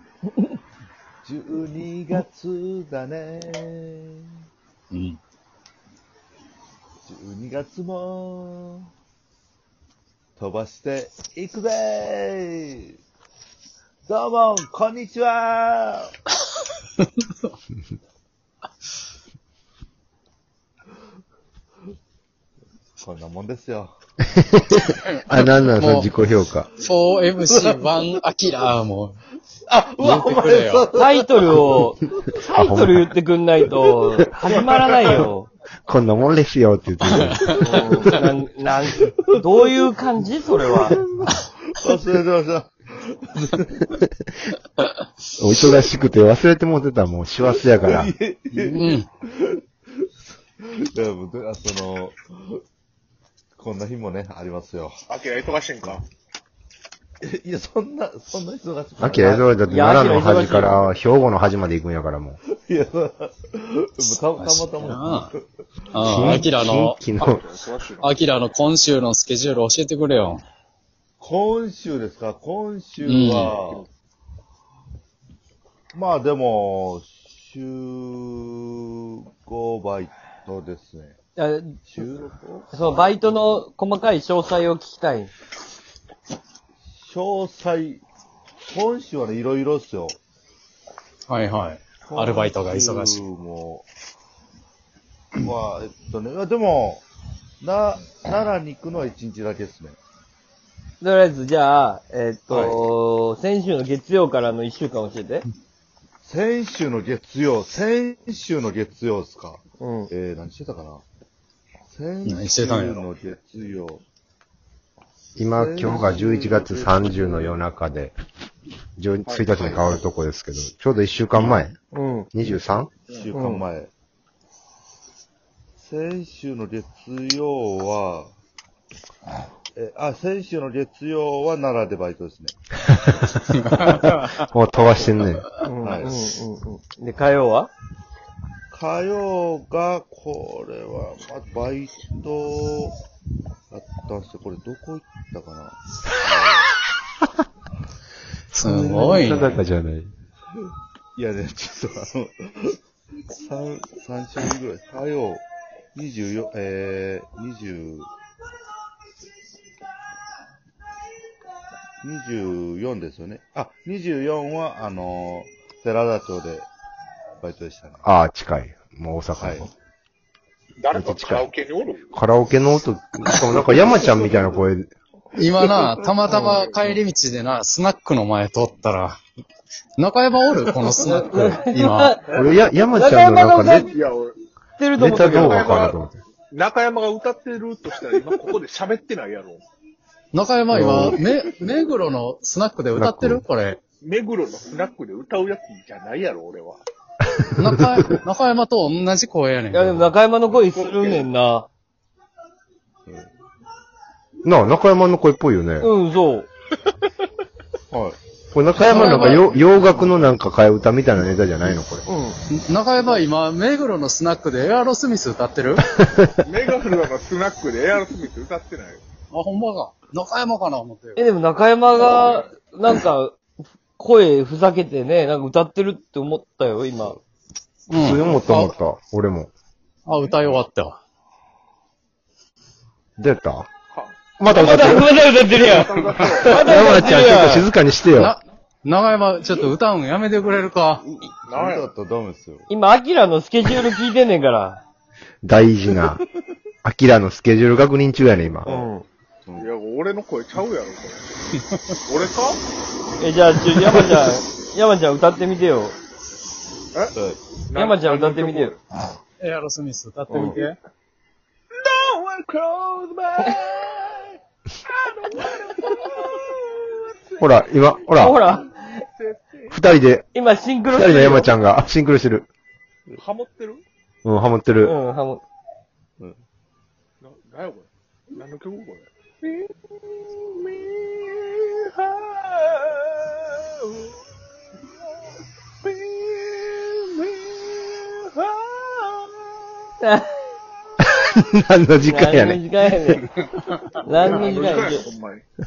12月だね。うん。 12月も、飛ばしていくぜどうも、こんにち はこんなもんですよ。あ、なんなんそのもう自己評価。 4MC1 アキラーも。あ、うわ、お言ってくれ前、よそうタイトルを、タイトル言ってくんないと、始まらないよ。こんなもんですよって言ってる。なん、なん、どういう感じそれは。忘れてました。 お忙しくて忘れてもうてたもう師走やから。うん。いや、僕はその、こんな日もね、ありますよ。アキラ忙しいんかいや、そんな、そんな忙しくない。アキラ忙しいだっていや奈良のア端キラ忙しいから兵庫の端まで行くんやからもう。いや、そうたたまたま。ああ、アキラの、近畿の、忙しいな。アキラの今週のスケジュール教えてくれよ。今週ですか今週うは、まあでも、週5バイトですね。あ週 5? そのバイトの細かい詳細を聞きたい。詳細、今週はね、いろいろっすよ。はいはい。アルバイトが忙しい今週もまあ、えっとね、あでも、な、奈良に行くのは一日だけですね。とりあえず、じゃあ、えっと、先週の月曜からの一週間教えて。先週の月曜、先週の月曜ですかうん。えー、何してたかな先何し週てたんやのろ月曜。今、今日が11月30の夜中で、1日に変わるとこですけど、ちょうど1週間前、うん。 23? 1週間前。先週の月曜は、え、あ、先週の月曜は奈良でバイトですね。もう飛ばしてんね。うん。はいうん。うん。で、火曜は火曜が、これは、まあ、バイト、あったんですよ。これどこ行ったかなすごいね。高じゃない。いやね、ちょっとあの、三、三種類ぐらい。火曜、二十四、えー、二十、二十四ですよね。あ、二十四は、あのー、寺田町でバイトでしたね。ああ、近い。もう大阪の。はい誰かカラオケにおるカラオケの音、しかもなんか山ちゃんみたいな声、今な、たまたま帰り道でな、スナックの前通ったら、中山おるこのスナック。今。俺や、山ちゃんのなんかねいや、俺、知ってるとネ思ったタけ動ど。画かなと思って。中山が歌ってるとしたら今ここで喋ってないやろ。中山今、うめ、目黒のスナックで歌ってるこれ。目黒のスナックで歌うやつじゃないやろ、俺は。中、中山と同じ声やねんい。や、でも中山の声するねんな。なあ、中山の声っぽいよね。うん、そう。はい。これ中山なんかよ洋楽のなんか替え歌みたいなネタじゃないのこれ。うん。中山今、目黒のスナックでエアロスミス歌ってるあ、メガフルのスナックでエアロスミス歌ってない。ほんまか。中山かな思ってえ、でも中山が、なんか、声ふざけてね、なんか歌ってるって思ったよ、今。う普通にん。思った思った。俺も。あ、歌い終わったわ。出たはまた歌ってる。まだ歌ってるやん。歌う山ちゃんちょっと静かにして よ。な、長山、ちょっと歌うんやめてくれるか。なんやだったらダメですよ。今、アキラのスケジュール聞いてんねんから。大事な。アキラのスケジュール確認中やね、今。うん。いや、俺の声ちゃうやろ、これ。 俺かえ、じゃあ、ちょ、山ちゃん、山ちゃん歌ってみて よ。はい山ちゃん歌ってみてよ。。エアロスミス歌ってみて。 No one close my eyes. ほら、今、ほほら、ら、二人で、今シンク二ロ人の山ちゃゃんがシンクロしてる。ハモってるうん、ハモってう る。ん、ハモ。な、なよこれ。何の曲これ。何の時間やねん。何の時間やねん。何の時間やね ん。ほんまに。